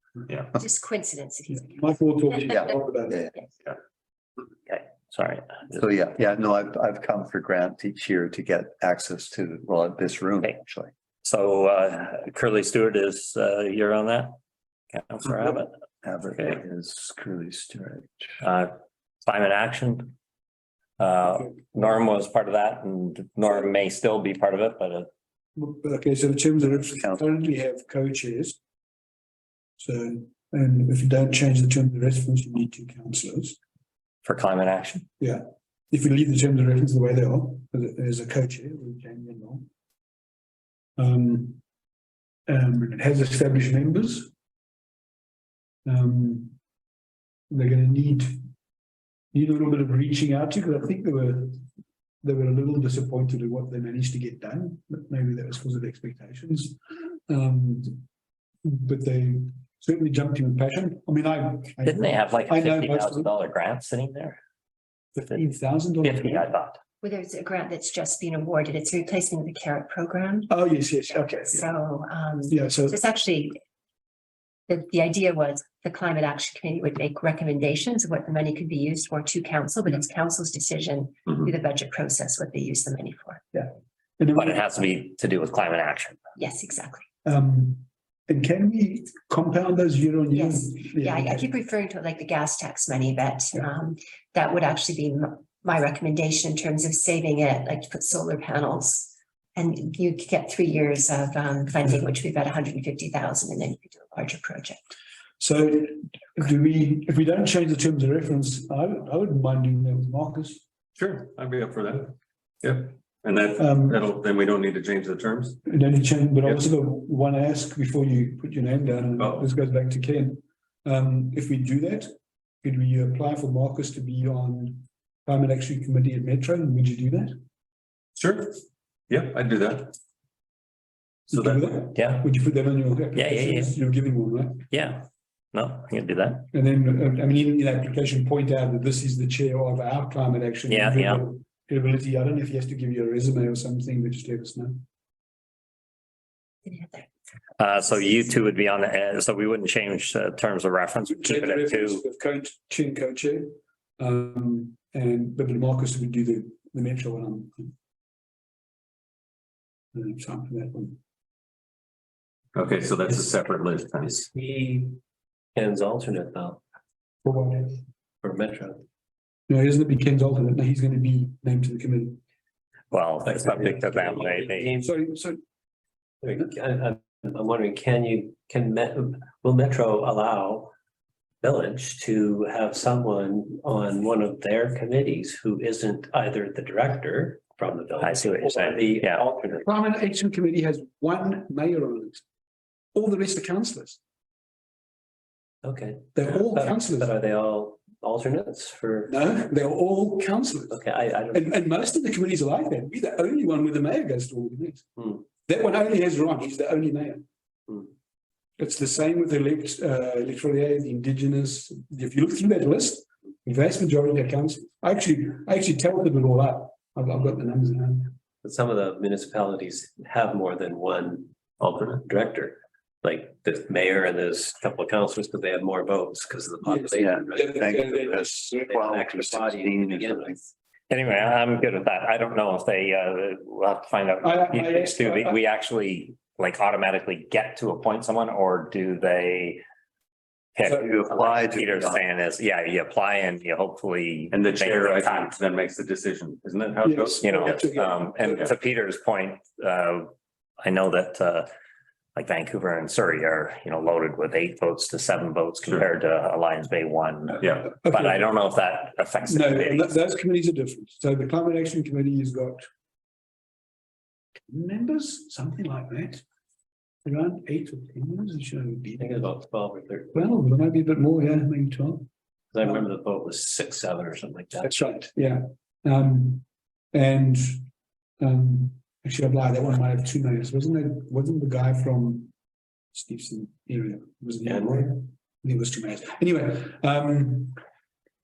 council. Just coincidence. if he's a council. Michael will talk Yeah. talk about Yeah. that. Yes. sorry. So yeah, yeah, no, I've, I've come for grant each year to get access to, well, this room Okay. actually. So uh, Curly Stewart is, uh, you're on that? Counselor Mhm. Abbott, Abbott is Curly Stewart. uh, climate action. Uh, Norm was part of that and Norm may still be part of it, but uh, Okay, so the terms of, Council. currently have co-chairs. So, and if you don't change the terms of reference, you need two councillors. for climate action, If you leave the terms of reference the way they are, as- as a co-chair, we change them along. Um, um, it has established members. Um, they're gonna need, need a little bit of reaching out to, because I think they were, they were a little disappointed at what they managed to get done, but maybe that was because of expectations. Um, but they certainly jumped in with passion. I mean, I. I- didn't they have like I a know fifty most of thousand them. dollar grant sitting there? Fifteen thousand dollars. Fifty, I thought. Well, there's a grant that's just been awarded. It's replacing the carrot program. Oh, yes, yes, okay. yeah. So, um, Yeah, so So It's actually, the, the idea was the climate action committee would make recommendations of what the money could be used for to council, but it's council's decision Mhm. through the budget process what they use the money for. And then- But it has to be to do with climate action. Yes, exactly. uh, Um, and can we compound those year on year? Yes. Yeah, I I keep referring to it like the gas tax money, but um, that would actually be m- my recommendation in terms of saving it, like to put solar panels. And you could get three years of um, funding, which would be about hundred and fifty thousand, and then you could do a larger project. So do we, if we don't change the terms of reference, I, I wouldn't mind doing that with Marcus. Sure, I'd be up for that. Yep, and that, Um, that'll, then we don't need to change the terms. and then you change, but I Yep. also got one ask before you put your name down, Oh. and this goes back to Ken. Um, if we do that, could we apply for Marcus to be on climate action committee at Metro, and would you do that? Sure. Yep, I'd do that. So Would you do that, Yeah, Would you put that on your? yeah, yeah. You're giving one, right? yeah. No, I can do that. And then, uh, I mean, in the application, point out that this is the chair of our climate action. Yeah, yeah. Ability, I don't know if he has to give you a resume or something, but just let us know. Uh, so you two would be on, the uh, so we wouldn't change uh, terms of reference. We'd Keep it at two. Of co- chin co-chair, um, and but Marcus would do the, the metro one. um, And it's time for that one. okay, so that's a separate list. then. Is he Ken's alternate though For what? for Metro? No, isn't it be Ken's alternate? No, he's gonna be named to the committee. Well, it's subject to them, they, they, Sorry, so, I, am wondering, can you, can Met, will Metro allow Village to have someone on one of their committees who isn't either the director from the village? I see what you're saying. or The Yeah. alternate. climate action committee has one mayor on it. All the rest are councillors. Okay. They're all But- councillors. But are they all alternates for, No, they're all councillors. okay, I, I don't. And, and most of the committees are like that. We're the only one where the mayor goes to all the meetings. Hmm. That one only has Ron, he's the only mayor. Hmm. It's the same with elect, uh, electoral area, the indigenous, if you look through that list, the vast majority of council, I actually, I actually tallied it all up. I've, I've got the numbers in hand. But some of the municipalities have more than one alternate director. Like the mayor and there's a couple of councillors, because they have more votes because of the population. right? Thank you. That's They have an 12 extra to body 16 to or begin something. with. anyway, I'm good with that. I don't know if they, uh, we'll have to find out. I- I- You I- guys Do we, we actually like automatically get to appoint someone or do they? pick? So- You apply to. Peter's saying is, yeah, you apply and you hopefully. And the make chair, I the time, think, then makes the decision, isn't that how it goes? Yes. You know, Yeah. um, and to Peter's point, uh, I know that, uh, like Vancouver and Surrey are, you know, loaded with eight votes to seven votes Sure. compared to Alliance Bay one. Yeah, But Uh, Okay. I don't know if that affects. the No, committee. th- those committees are different. So the climate action committee has got members, something like that. Around eight or ten members, it should only be. I think it's about twelve or thirteen, Well, there might be a bit more, yeah, maybe twelve. 'Cause I remember the vote was six, seven or something like that. That's right, yeah. Um, and, um, actually, I'd lie, that one might have two names, wasn't it? Wasn't the guy from Stevenson area? Was it? Yeah. It was two names. Anyway, um,